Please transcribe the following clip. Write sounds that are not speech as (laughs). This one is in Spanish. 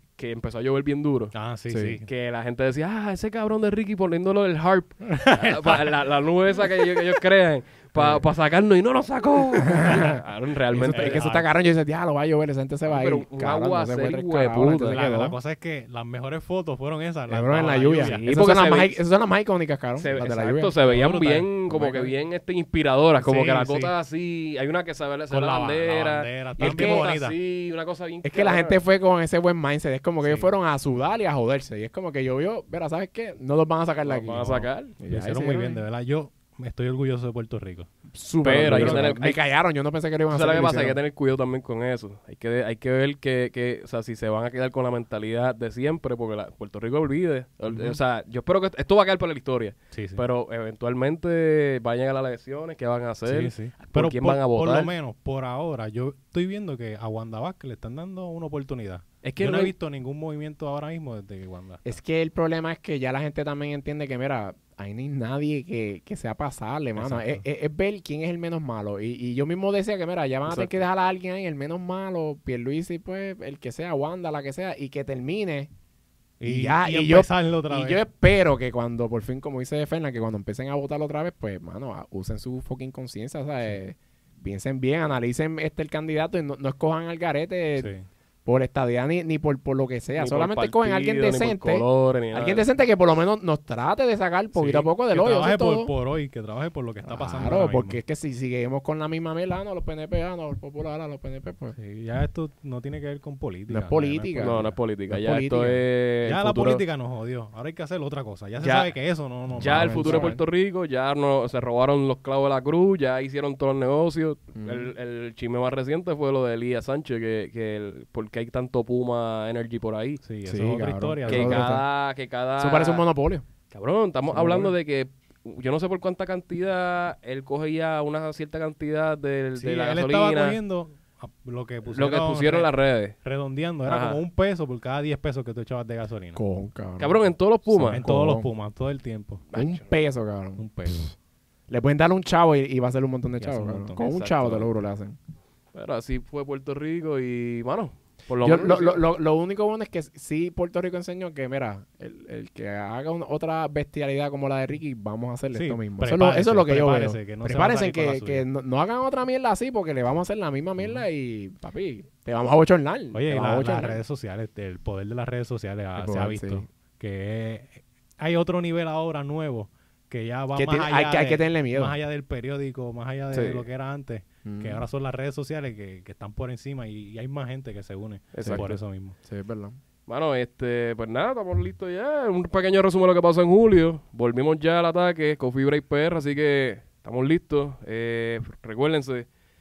que empezó a llover bien duro. Ah, sí, Sí. sí. Que la gente decía, ah, ese cabrón de Ricky poniéndolo el (laughs) harp, Ah, pa- la, la nube esa que ellos, que ellos crean, para sacarnos y no lo sacó. (laughs) Cabrón, Realmente, Realmente. es que eso está cabrón. Yo decía, ya lo va a llover, esa gente se va a ir. Pero un Cabrón, no se aguacero, puede hijo de rescabar, la gente puta. se La, quedó. la cosa es que las mejores fotos fueron esas. las- Cabrón, en la para lluvia. lluvia. Esas, porque son las se más, ve- esas son las más icónicas, cabrón. se, las de la exacto, lluvia. se veían Brutal. bien, como my que God. bien este, inspiradoras, como Sí, que la sí. gota así. Hay una que se ve se ve Con la, la ba- la bandera. bandera, y el están que bien bota bonitas. así, una cosa bien Es que la cabrona. gente fue con ese buen mindset. Es como que Sí. ellos fueron a sudar y a joderse. Y es como que llovió, pero ¿sabes qué? No los van a sacar de Los aquí. van a sacar. Y Lo ahí hicieron se muy dieron bien, de ahí. verdad. Yo estoy orgulloso de Puerto Rico. Súper Pero hay que orgulloso, tener- cabrón. Me hay- callaron, yo no pensé que lo iban a Eso hacer. es lo que pero pasa, hay que hicieron. tener cuidado también con eso. Hay que, hay que ver que, que, o sea, si se van a quedar con la mentalidad de siempre, porque la- Puerto Rico olvide. O- O sea, yo espero que esto- esto va a quedar para la historia, Sí, sí. pero eventualmente van a llegar las elecciones, ¿qué van a hacer? Sí, sí. ¿Por Pero quién por- van a Por votar? lo menos, por ahora, yo estoy viendo que a Wanda Vázquez le están dando una oportunidad. Es que yo no, no he hay- visto ningún movimiento ahora mismo desde que Wanda. Es que el problema es que ya la gente también entiende que, mira, ahí no hay nadie que, que sea pasable, mano. Es, Exacto. es- es ver quién es el menos malo. Y, y yo mismo decía que, mira, ya van a tener Exacto. que dejar a alguien ahí, el menos malo, Pierluisi, pues, el que sea, Wanda, la que sea, y que termine. Y ya, y yo- empezarlo otra y vez. yo espero que cuando, por fin, como dice Fernández, que cuando empiecen a votar otra vez, pues, mano, a- usen su fucking conciencia, o sea, eh, piensen bien, analicen este el candidato y no, no escojan al garete Sí. por estadía ni, ni por, por lo que sea. Ni por Solamente cogen a alguien partido, ni por decente. colores, ni nada. Alguien decente que por lo menos nos trate de sacar poquito a poco del que hoyo. eso trabaje es por, todo. por hoy, que trabaje por lo que está pasando. Claro, ahora mismo. porque es que si seguimos con la misma melana, los PNP, a ah, los populares, a los PNP, pues. Sí, ya esto no tiene que ver con política. No es política. No, no es política. No es ya esto política. es. Ya el la futuro- política nos jodió. Ahora hay que hacer otra cosa. Ya, se Ya- sabe que eso no. no Ya va a el futuro de avanzar. Puerto Rico, ya no, se robaron los clavos de la cruz, ya hicieron todos los negocios. Ujú. El, el chisme más reciente fue lo de Elías Sánchez, que, que el- porque hay tanto Puma Energy por ahí. Sí, eso es Sí, otra cabrón. historia. Que Eso ¿no? es otra cada, que Ah. cada. Eso parece un monopolio. Cabrón, estamos Eso hablando monopolio. de que yo no sé por cuánta cantidad él cogía una cierta cantidad del- de, Sí, la él estaba gasolina, cogiendo ah, lo que lo pusieron, que pusieron las redes. redondeando. Era Ajá. como un peso por cada 10 pesos que tú echabas de gasolina. Cojón, cabrón. Cabrón, en todos los Pumas. en todos los Cojón. Pumas, todo el tiempo. Un peso, cabrón. Un peso. Le pueden dar un chavo y, y va a ser un montón de Y hace chavos. un cabrón. montón. Con un Exacto. chavo, te lo juro, le hacen. Pero así fue Puerto Rico y, mano, por lo Yo- menos... lo, lo- lo- lo único bueno es que sí Puerto Rico enseñó que, mira, el, el que haga una- otra bestialidad como la de Ricky, vamos a hacerle Sí, esto mismo. Eso es, lo, eso es lo que yo prepárese, veo. que no se va a prepárense salir con la que, suya. que no, no hagan otra mierda así porque le vamos a hacer la misma mierda y, papi, te vamos a bochornar. Oye, te y la- vamos a las bochornar. redes sociales, el poder de las redes sociales ah, El se ha poder, visto. sí. Que hay otro nivel ahora nuevo que ya va Que más, tiene- allá hay, que, hay de- que tenerle miedo. más allá del periódico, más allá de Sí. lo que era antes. Mm. Que ahora son las redes sociales que, que están por encima y, y hay más gente que se une Exacto. por eso mismo. Sí, es verdad. Bueno, este, pues nada, estamos listos ya. Un pequeño resumen de lo que pasó en julio. Volvimos ya al ataque con Fibra y PR, así que estamos listos. Eh, recuérdense,